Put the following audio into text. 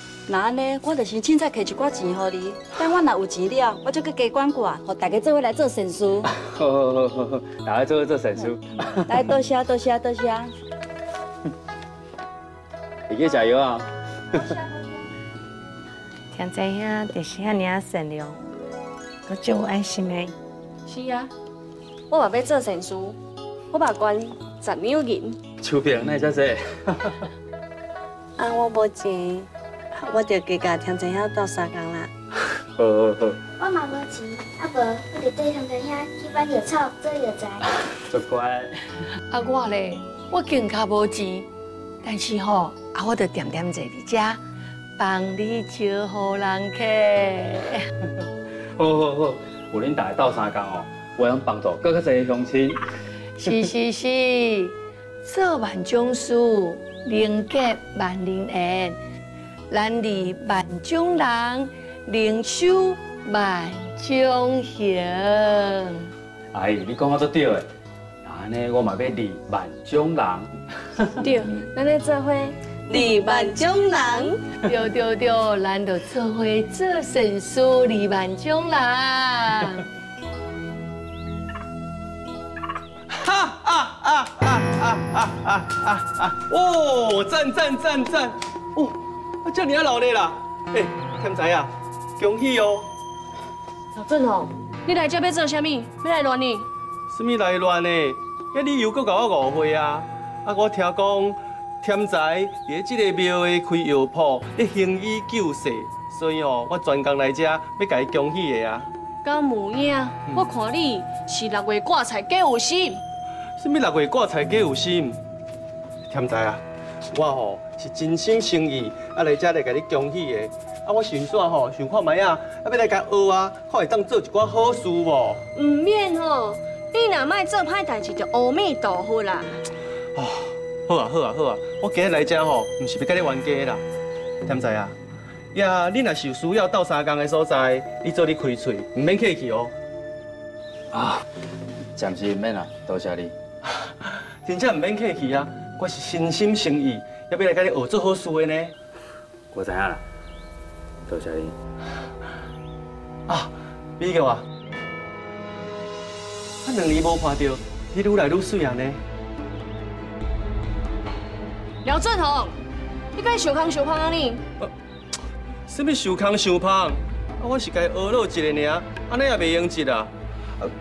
那安尼，我就先凊彩摕一寡钱给你，等我若有钱了，我就去加管管，互大家做伙来做善事。好好好好好，大家做伙做善事。来，多谢多谢多谢。你去加油啊！听知兄就是遐尔善良，佮足有爱心的。是啊，我嘛要做善事，我嘛捐十两银。手柄那遮济？啊，我无钱，我就加甲听知兄斗三工啦。好好好。我嘛无钱，啊无我就缀听知兄去买药草做药材。足乖。啊我咧，我更较无钱，但是吼，啊我就点点坐伫遮，帮你招呼人客。好好好。有恁大家斗三工哦，我能帮助更较侪乡亲。是是是，做万种事，能结万人缘，咱离万种人，能收万种行。阿姨，你讲啊都对诶，安尼我嘛要离万种人。对，咱来做伙二万种人。对对对，咱就做伙做善事，二万种人。哈啊啊啊啊啊啊啊！哦，赞赞赞赞！哦，叫你也老累啦。哎，天才啊，恭喜哦！老郑哦，你来这要做啥物？要来乱呢？什么来乱呢？遐理由搁搞我误会啊！啊，我听讲天仔伫即个庙的开药铺，咧行医救世，所以哦，我专工来遮要甲伊恭喜的啊。敢有影？我看你是六月挂彩皆有心。什么六月挂彩皆有心？天仔啊，我吼是真心诚意啊来遮来甲你恭喜的。啊，我想煞吼想看卖啊，啊要来甲学啊，看会当做一寡好事无？唔免吼，你若卖做歹代志，就阿弥陀佛啦。哦，好啊好啊好啊，我今日来这吼，唔是要跟你冤家啦。天仔啊，呀，你若是有需要到三工的所在，你做你开嘴，唔免客气哦。啊，暂时唔免啦，多谢你。真正唔免客气啊！我是真心诚意，要要来跟你学做好事的呢。我知影啦，多谢你。啊，美玉啊，啊两年无看到，你愈来愈水啊呢。廖振宏，你该受康受胖啊你？什么受康受胖？啊，我是该学老一个尔，安尼也袂用一啊。